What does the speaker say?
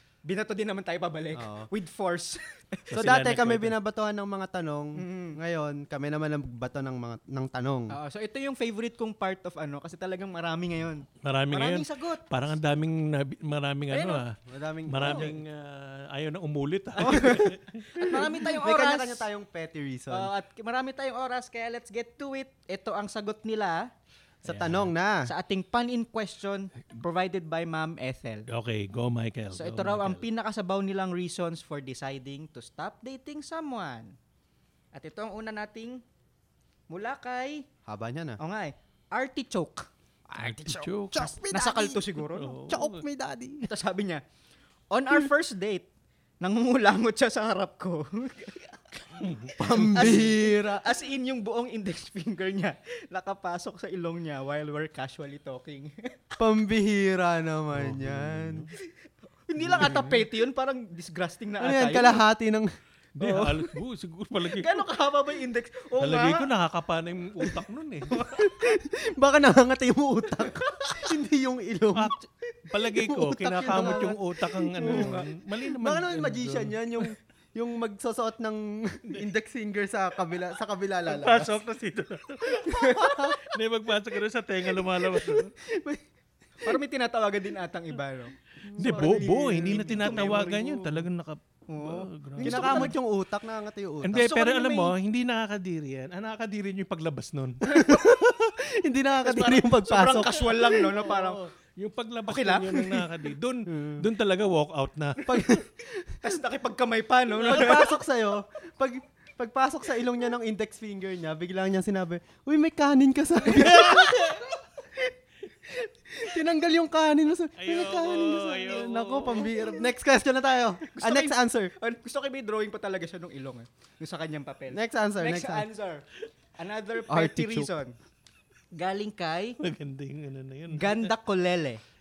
Binato din naman tayo pabalik. Oo. With force. So, sila dati kami nagkwento. binabatuhan ng mga tanong. Mm. Ngayon, kami naman ang bato ng mga ng tanong. Oo, so ito yung favorite kong part of ano, kasi talagang marami ngayon. Marami ngayon. Maraming sagot. Parang ang daming, nabi- maraming ano Ayun, ah. Madaming Maraming ah, ayaw na umulit ah. At marami tayong May oras. kanya-kanya tayong petty reason. Oo, at marami tayong oras, kaya let's get to it. Ito ang sagot nila sa Ayan. tanong na. sa ating pan-in question provided by Ma'am Ethel. okay, go Michael. So Go, ito raw ang Michael. pinakasabaw nilang reasons for deciding to stop dating someone. At ito ang una nating mula kay, Haba niya na. o nga eh, Artichoke. Artichoke. Nasa kalto siguro. no? Oo. Chok, may daddy. Ito sabi niya, on our first date, nangungulangot siya sa harap ko. Pambira. As in, yung buong index finger niya nakapasok sa ilong niya while we're casually talking. Pambihira naman yan. Hmm. Hindi lang ata petty yun, parang disgusting na Ano ata yan, yun. kalahati ng... Hindi, halos. Oo, siguro palagi. Gano'ng kahaba ba yung index? Oo Palagi ko nga. nakakapa na yung utak nun eh. Baka nangangati yung utak. Hindi yung ilong. Act- palagi ko, Utak yun, kinakamot nakaka- yung utak ang ano. Mali naman. ano. Baka naman magician yan, yung yung magsusuot ng index finger sa kabila sa kabila lalabas. Pasok na sito. Hindi, magpasok ka rin sa tenga, lumalabas. Parang may tinatawagan din atang iba, no? Hindi, buo, buo. eh. Hindi na tinatawagan yun. Talagang naka... Oo. Ah, grabe. Kinakamot yung utak, nangangati yung utak. Hindi, Gusto ko pero rin alam may- mo, hindi nakakadiri yan. Ang nakakadiri yun yung paglabas nun. Hindi nakakadiri yung Sobrang pagpasok. casual lang, no? no? Parang, yung paglabas Okay okay lang. yun yung nakakadiri. Doon, doon talaga walk out na. Pag, tapos nakipagkamay pa, no? no? pagpasok sa'yo, pag, pagpasok sa ilong niya ng index finger niya, biglang niya sinabi, Uy, may kanin ka sa Tinanggal yung kanin mo sa... Uy, may Ayoko, kanin ka sa ayoko. Nako, pambira. Next question na tayo. Ah, next ko yung- answer. Ah, gusto ko may drawing pa talaga siya nung ilong, eh. Yung sa kanyang papel. Next answer. Next Next, answer. answer. Another petty Artichoke. reason. Galing kay Maganda yung ano na yun. Ganda Kolele.